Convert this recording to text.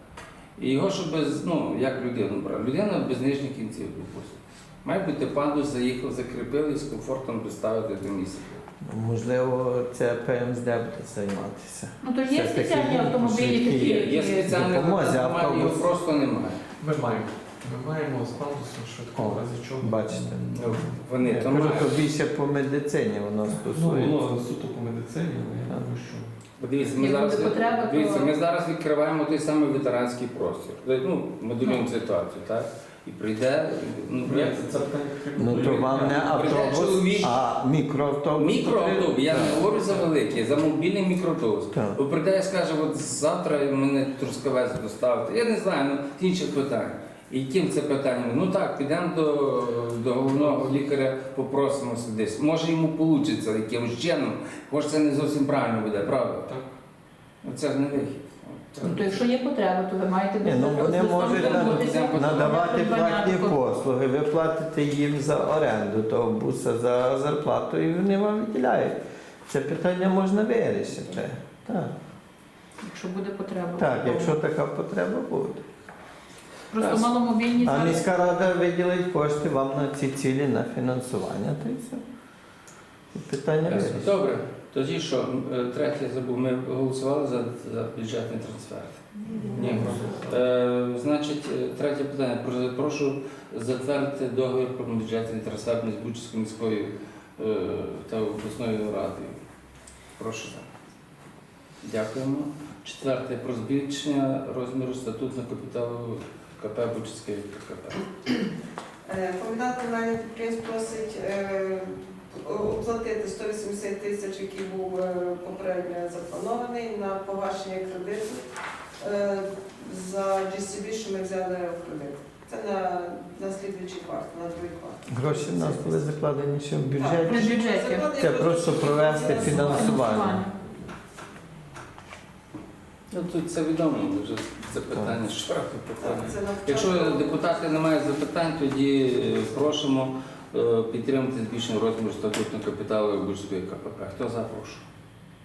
І його, щоб без, ну, як людину брати. Людина без нижніх кінців, допустимо. Має бути пандус, заїхав, закріпили і з комфортом доставити до місця. Можливо, це ПМСД буде займатися. Ну то є Все-таки спеціальні автомобілі такі, Є, є спеціальні допомозі, автомат, його автобус. просто немає. Ми маємо. Ми маємо з пандусом швидкого, разі чого. бачите. Ну, Вони Я то кажу, то більше по медицині воно Ну, стосується. воно суто по медицині, але я думаю, що. Дивіться, ми зараз, буде потреба, то- дивіться, ми зараз відкриваємо той самий ветеранський простір. Ну, моделюємо ситуацію, так? І прийде, ну, як це- це питання потрібно. Ну то вам не автобус, чоловік. а мікроавтобус. Мікроавтобус, я Так. не говорю за великий, за мобільний мікроавтобус. Так. Бо прийде і скаже, от завтра мене трускавець доставити. Я не знаю, ну інше питання. І яким це питання? Ну так, підемо до, до головного лікаря, попросимося десь. Може йому вийде якимось чином, може це не зовсім правильно буде, правда? Так. Ну, Це ж не вихід. Ну, то якщо є потреба, то ви маєте Ні, ну, вони можуть Надавати платні послуги, ви платите їм за оренду того буса за зарплату і вони вам виділяють. Це питання можна вирішити. Так, Якщо буде потреба. так якщо така потреба буде. Просто маломобільні А зараз. міська рада виділить кошти вам на ці цілі на фінансування, то і все. І питання вирішено. Добре, тоді що, е, третє забув, ми голосували за, за бюджетний трансфер. Ні. Е, значить, е, третє питання. Про- Прошу затвердити договір про бюджетний трансфер між Бучівською міською е, та обласною радою. Прошу. Дякуємо. Четверте про збільшення розміру статутного капіталу КП Бучівської КП. Е, Комбінат комунальних підприємств просить е, оплатити 180 тисяч, який був е, попередньо запланований на погашення кредиту е, за GCB, що ми взяли в кредит. Це на, на слідуючий квартал, на другий квартал. Гроші в нас були закладені ще в бюджеті. бюджеті. Це просто провести фінансування. фінансування. Ну тут це відомо, вже це питання, що питання. Якщо депутати не мають запитань, тоді е, просимо е, підтримати збільшення розміру статутного капіталу Бульської КПП. Хто за, прошу.